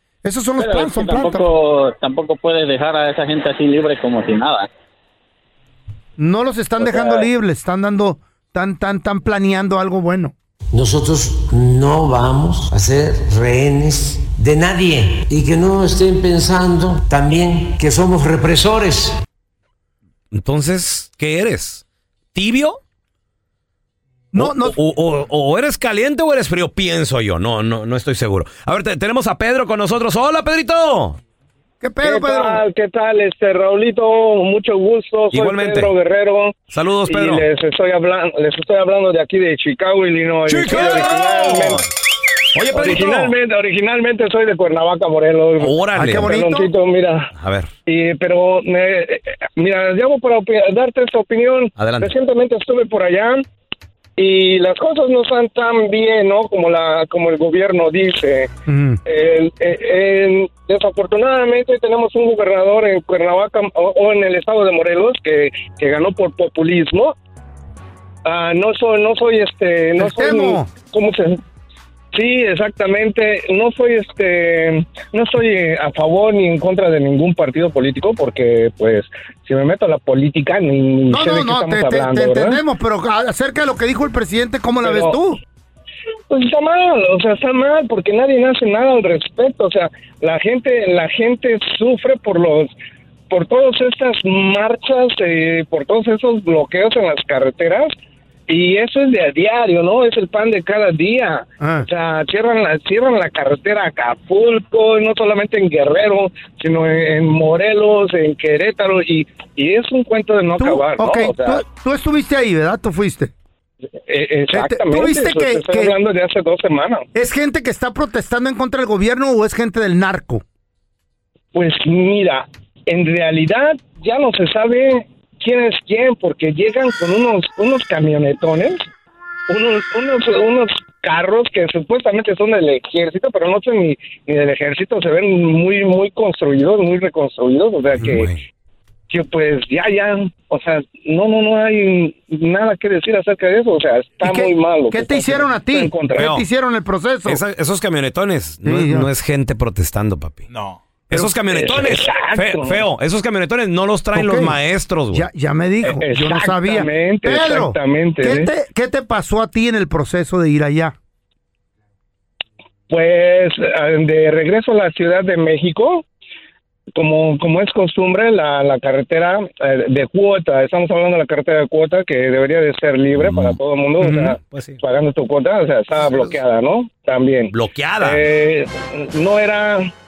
Esos son los Pero planes, es que son plantas. tampoco, tampoco puede dejar a esa gente así libre como si nada. No los están sea- dejando libres, están dando, tan, tan, tan planeando algo bueno. Nosotros no vamos a ser rehenes de nadie y que no estén pensando también que somos represores. Entonces, ¿qué eres? ¿Tibio? No, o, no, o- o- o eres caliente o eres frío, pienso yo. No, no, no estoy seguro. A ver, te- tenemos a Pedro con nosotros. ¡Hola, Pedrito! ¿qué pedo, ¿Qué Pedro? tal? ¿Qué tal? Este Raulito, mucho gusto. Soy Igualmente. Pedro Guerrero. Saludos, Pedro. Y les estoy hablando, les estoy hablando de aquí de Chicago, Illinois. Soy ¡Chicago! originalmente- Oye, Pedrito. Originalmente, originalmente soy de Cuernavaca, Morelos. Órale. Ah, qué bonito. Peloncito, mira. A ver. Y, pero, me- mira, llamo para opi- darte esta opinión. Adelante. Recientemente estuve por allá y las cosas no están tan bien, ¿no? Como, la, como el gobierno dice. Mm. El- eh, en- desafortunadamente tenemos un gobernador en Cuernavaca o, o en el estado de Morelos que, que ganó por populismo. Ah, no soy, no soy este, no soy, Extremo. ¿cómo se? Sí, exactamente. No soy este, no estoy eh, a favor ni en contra de ningún partido político porque, pues, si me meto a la política ni No, sé de no, qué no, estamos te, te- te hablando, ¿verdad? entendemos, pero a- acerca de lo que dijo el presidente, ¿cómo la Pero- ves tú? Pues está mal, o sea, está mal porque nadie hace nada al respecto, o sea, la gente, la gente sufre por los, por todas estas marchas, eh, por todos esos bloqueos en las carreteras y eso es de a diario, ¿no? Es el pan de cada día. Ah. O sea, cierran la, cierran la carretera a Acapulco, y no solamente en Guerrero, sino en, en Morelos, en Querétaro y, y es un cuento de no Tú, acabar, ¿no? ok, O sea, tú, tú estuviste ahí, ¿verdad? Tú fuiste. eh, exactamente. ¿tú viste eso que- te estoy que- hablando de hace dos semanas. ¿Es gente que está protestando en contra del gobierno o es gente del narco? Pues mira, en realidad ya no se sabe quién es quién, porque llegan con unos, unos camionetones, unos, unos, unos carros que supuestamente son del ejército, pero no son ni, ni del ejército, se ven muy, muy construidos, muy reconstruidos, o sea que, Güey. que pues ya, ya, o sea, no, no, no hay nada que decir acerca de eso, o sea, está ¿Y qué- muy malo. ¿Qué te hicieron a ti? ¿Qué Feo. te hicieron el proceso? Esa- esos camionetones no, Sí, es- ya. no es gente protestando, papi. No. Esos camionetones, Exacto. fe- feo, esos camionetones no los traen Ok. los maestros, güey. Ya, ya me dijo, yo no sabía. Exactamente, Pedro, exactamente, ¿qué, ¿eh? te, qué te pasó a ti en el proceso de ir allá? Pues eh, de regreso a la Ciudad de México, como, como es costumbre, la, la carretera eh, de cuota, estamos hablando de la carretera de cuota que debería de ser libre para todo el mundo, o sea, Pues sí. pagando tu cuota, o sea, estaba bloqueada, ¿no? También. Bloqueada Eh, no era